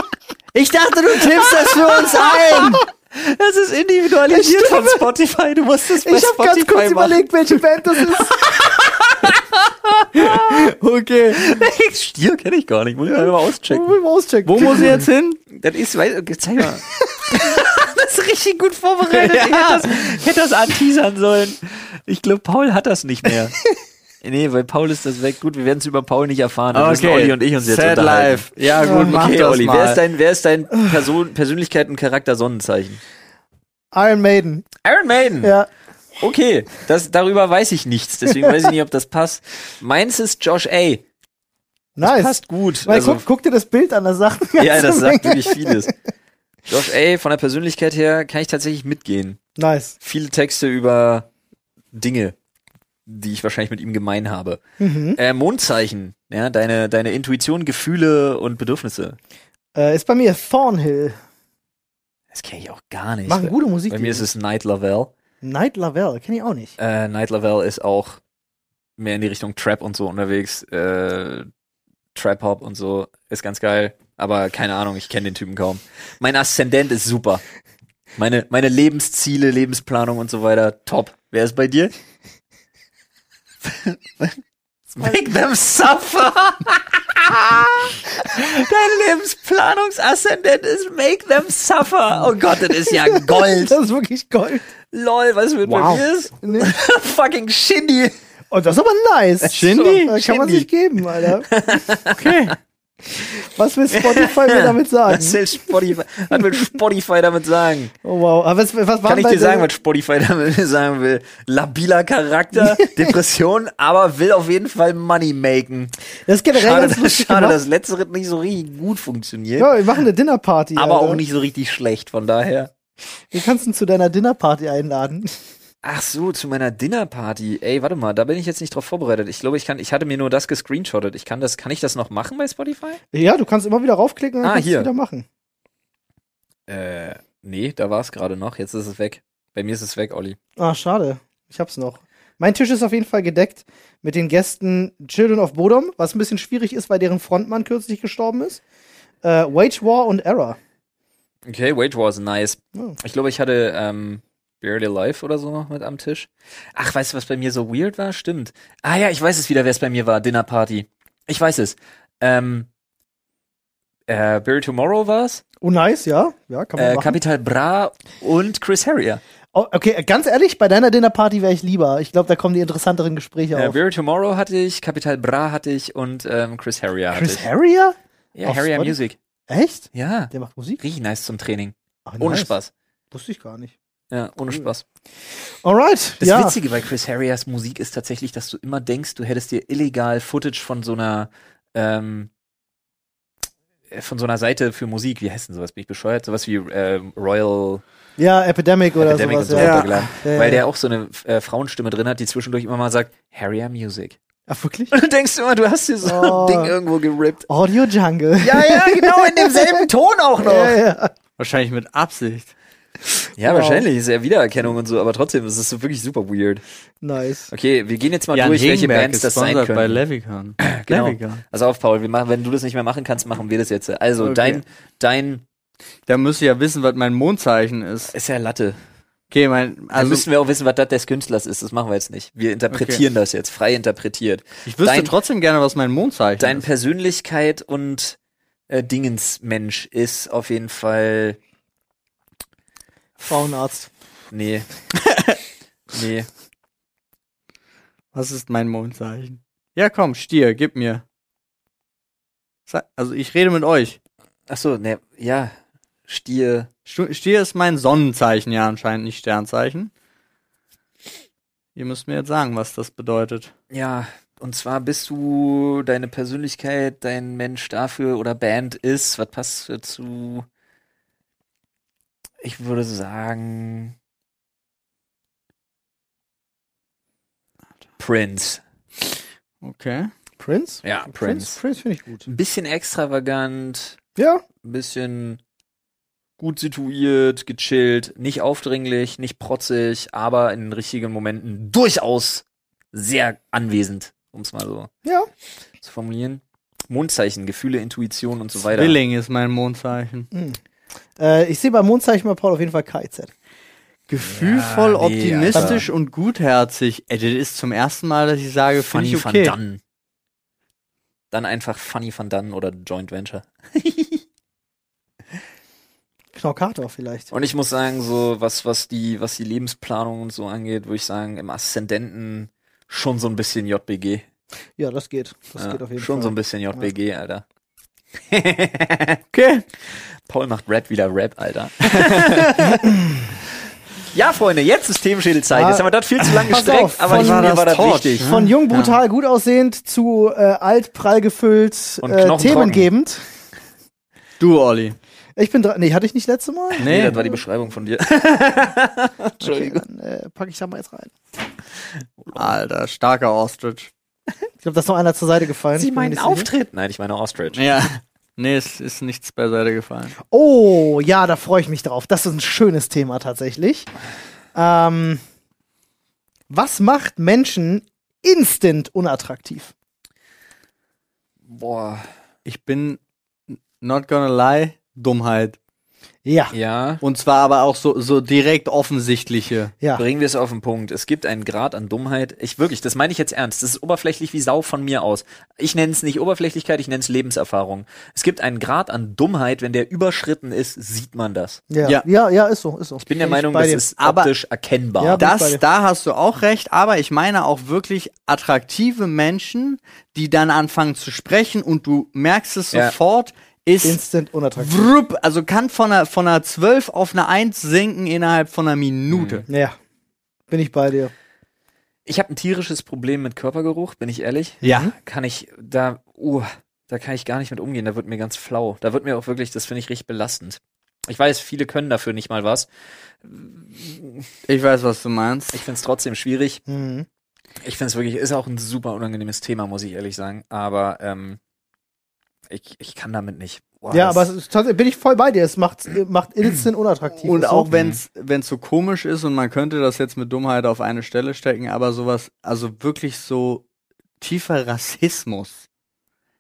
Ich dachte, du tippst es für uns ein. Das ist individualisiert von Spotify. Du musst es bei ich habe ganz kurz überlegt, welche Band das ist. Okay. Stier kenne ich gar nicht. Muss ich mal auschecken. Mal auschecken. Wo muss ich jetzt hin? Das ist, weiß, okay, zeig mal. das ist richtig gut vorbereitet. Ich hätte das, hätte das anteasern sollen. Ich glaube, Paul hat das nicht mehr. Nee, bei Paul ist das weg. Gut, wir werden es über Paul nicht erfahren. Da müssen Olli und ich uns jetzt Sad unterhalten. life. Ja, gut, mach Okay, das Olli, mal. wer ist dein, wer ist dein Person, Persönlichkeit und Charakter Sonnenzeichen? Iron Maiden. Iron Maiden. Ja. Okay, das, darüber weiß ich nichts, deswegen weiß ich nicht, ob das passt. Meins ist Josh A. Nice. Passt gut. Weil Also, guck, guck dir das Bild an, das sagt ja, das sagt wirklich vieles. Josh A. von der Persönlichkeit her kann ich tatsächlich mitgehen. Nice. Viele Texte über Dinge, die ich wahrscheinlich mit ihm gemein habe. Mhm. Äh, Mondzeichen, ja, deine, deine Intuition, Gefühle und Bedürfnisse. Äh, ist bei mir Thornhill. Das kenne ich auch gar nicht. Machen gute Musik. Bei mir ist es Night Lavelle. Night Lavelle, kenne ich auch nicht. Äh, Night Lavelle ist auch mehr in die Richtung Trap und so unterwegs. Äh, Trap Hop und so ist ganz geil. Aber keine Ahnung, ich kenne den Typen kaum. Mein Aszendent ist super. Meine, meine Lebensziele, Lebensplanung und so weiter, top. Wer ist bei dir? Make them suffer. Dein Lebensplanungsaszendent ist make them suffer. Oh Gott, das ist ja Gold. Das ist wirklich Gold. Lol, du, wer Wow. bei mir ist? Nee. Fucking Shindy. Oh, das ist aber nice. Shindy? So, kann man sich geben, Alter. Okay. Was will Spotify mir damit sagen? Was will Spotify, was will Spotify damit sagen? Oh, wow. Aber was, was Kann ich dir sagen, was Spotify damit sagen will? Labiler Charakter, Depression, aber will auf jeden Fall Money machen. Das ist generell Schade, ganz dass, lustig schade dass letzteres nicht so richtig gut funktioniert. Ja, wir machen eine Dinnerparty. aber Alter. auch nicht so richtig schlecht, von daher. Wir kannst ihn zu deiner Dinnerparty einladen. Ach so, zu meiner Dinnerparty. Ey, warte mal, da bin ich jetzt nicht drauf vorbereitet. Ich glaube, ich kann, ich hatte mir nur das gescreenshottet. Ich kann das, kann ich das noch machen bei Spotify? Ja, du kannst immer wieder raufklicken und Ah, kannst hier. es wieder machen. Äh, nee, da war es gerade noch. Jetzt ist es weg. Bei mir ist es weg, Olli. Ah, schade. Ich hab's noch. Mein Tisch ist auf jeden Fall gedeckt mit den Gästen Children of Bodom, was ein bisschen schwierig ist, weil deren Frontmann kürzlich gestorben ist. Äh, Wage War und Error. Okay, Wage War ist nice. Oh. Ich glaube, ich hatte ähm, Barely Alive oder so noch mit am Tisch. Ach, weißt du, was bei mir so weird war? Stimmt. Ah ja, ich weiß es wieder, wer es bei mir war. Dinner Party. Ich weiß es. Ähm, äh, Barry Tomorrow war's. Oh, nice, ja. Ja, kann man Äh, machen. Capital Bra und Chris Harrier. Oh, okay, ganz ehrlich, bei deiner Dinnerparty wäre ich lieber. Ich glaube, da kommen die interessanteren Gespräche Äh, auf. Barry Tomorrow hatte ich, Capital Bra hatte ich und ähm, Chris Harrier hatte Chris ich. Harrier? Ja, auf Harrier Spotify? Music. Echt? Ja, Der macht Musik? richtig nice zum Training. Ach, Ohne nice. Spaß. Wusste ich gar nicht. Ja, ohne. Spaß. Alright, Das ja. Witzige bei Chris Harriers Musik ist tatsächlich, dass du immer denkst, du hättest dir illegal Footage von so einer ähm, äh, von so einer Seite für Musik, wie heißt denn sowas? Bin ich bescheuert? Sowas wie ähm, Royal Ja, Epidemic oder Epidemic sowas. und so ja. Ja, ja. Weil der auch so eine äh, Frauenstimme drin hat, die zwischendurch immer mal sagt, Harrier Music. Ach, wirklich? Und du denkst immer, du hast dir so Oh. ein Ding irgendwo gerippt. Audio Jungle. Ja, ja, genau, in demselben Ton auch noch. ja, ja. Wahrscheinlich mit Absicht. Ja, Wow. wahrscheinlich ist ja Wiedererkennung und so, aber trotzdem, es ist so wirklich super weird. Nice. Okay, wir gehen jetzt mal Jan durch, welche Hegenberg Bands ist das sein können. bei Levican. Genau. Also auf, Paul, wir machen, wenn du das nicht mehr machen kannst, machen wir das jetzt. Also Okay. dein, dein Da müsst ihr ja wissen, was mein Mondzeichen ist. ist ja Latte. Okay, mein, Dann also müssen wir auch wissen, was das des Künstlers ist. Das machen wir jetzt nicht. Wir interpretieren das jetzt, frei interpretiert. ich wüsste dein- trotzdem gerne, was mein Mondzeichen Dein ist. Persönlichkeit und äh, Dingensmensch ist auf jeden Fall. Frauenarzt. Nee. nee. Was ist mein Mondzeichen? Ja, komm, Stier, gib mir. Also ich rede mit euch. Achso, ne, ja. Stier. Stier ist mein Sonnenzeichen, ja anscheinend nicht Sternzeichen. Ihr müsst mir jetzt sagen, was das bedeutet. Ja, und zwar bist du deine Persönlichkeit, dein Mensch dafür oder Band ist, was passt dazu? Ich würde sagen Prince. Okay. Prince? Ja, Prince, Prince. Prince finde ich gut. Ein bisschen extravagant, Ja, ein bisschen gut situiert, gechillt, nicht aufdringlich, nicht protzig, aber in den richtigen Momenten durchaus sehr anwesend, um es mal so ja. zu formulieren. Mondzeichen, Gefühle, Intuition und so weiter. Zwilling ist mein Mondzeichen. Äh, ich sehe beim Mondzeichen bei Paul auf jeden Fall KZ. Gefühlvoll, Ja, nee, optimistisch und gutherzig. Ey, das ist zum ersten Mal, dass ich sage, finde Funny ich okay. Van Dunn. Dann einfach Funny Van Dunn oder Joint Venture. Knorkator vielleicht. Und ich muss sagen, so was, was die, was die Lebensplanung und so angeht, würde ich sagen, im Aszendenten Schon so ein bisschen JBG. Ja, das geht. Das Ja, geht auf jeden schon Fall. so ein bisschen JBG, Alter. Okay. Paul macht Rap wieder Rap, Alter. ja, Freunde, jetzt ist Themenschädelzeit. Jetzt haben wir das viel zu lange gestreckt, auf, aber von- ich, mir das war das Torch, wichtig. Von jung, brutal, gut aussehend zu äh, alt, prall gefüllt, Und äh, themengebend. Du, Olli. Ich bin dran. Nee, hatte ich nicht letzte Mal? Nee, das war die Beschreibung von dir. Okay, dann äh, packe ich da mal jetzt rein. Alter, starker Ostrich. Ich glaube, da ist noch einer zur Seite gefallen. Mir nicht sicher. Auftritt? Nein, ich meine Ostrich. Ja. Nee, es ist nichts beiseite gefallen. Oh, ja, da freue ich mich drauf. Das ist ein schönes Thema tatsächlich. Ähm, was macht Menschen instant unattraktiv? Boah. Ich bin not gonna lie, Dummheit. Ja, Ja. Und zwar aber auch so, so direkt offensichtliche. ja. Bringen wir es auf den Punkt. Es gibt einen Grad an Dummheit. Ich wirklich, das meine ich jetzt ernst. Das ist oberflächlich wie Sau von mir aus. Ich nenne es nicht Oberflächlichkeit, ich nenne es Lebenserfahrung. Es gibt einen Grad an Dummheit, wenn der überschritten ist, sieht man das. Ja, Ja. ja, ja, ist so, ist so. Ich bin der Meinung, das ist Aber- optisch erkennbar. Ja, ich Das, dir. da hast du auch recht, aber ich meine auch wirklich attraktive Menschen, die dann anfangen zu sprechen und du merkst es Ja. sofort, ist instant unattraktiv. Wrupp, also kann von einer, von einer 12 auf eine 1 sinken innerhalb von einer Minute. Ja, bin ich bei dir. Ich habe ein tierisches Problem mit Körpergeruch, bin ich ehrlich. Ja. Kann ich da, uh, da kann ich gar nicht mit umgehen. Da wird mir ganz flau. Da wird mir auch wirklich, das finde ich richtig belastend. Ich weiß, viele können dafür nicht mal was. Ich weiß, was du meinst. Ich finde es trotzdem schwierig. Mhm. Ich finde es wirklich, ist auch ein super unangenehmes Thema, muss ich ehrlich sagen. Aber ähm, ich, ich kann damit nicht. Boah, Ja, aber es ist, tatsächlich- bin ich voll bei dir. Es macht, macht instant unattraktiv. Und auch so. wenn's wenn's so komisch ist und man könnte das jetzt mit Dummheit auf eine Stelle stecken, aber sowas, also wirklich so tiefer Rassismus.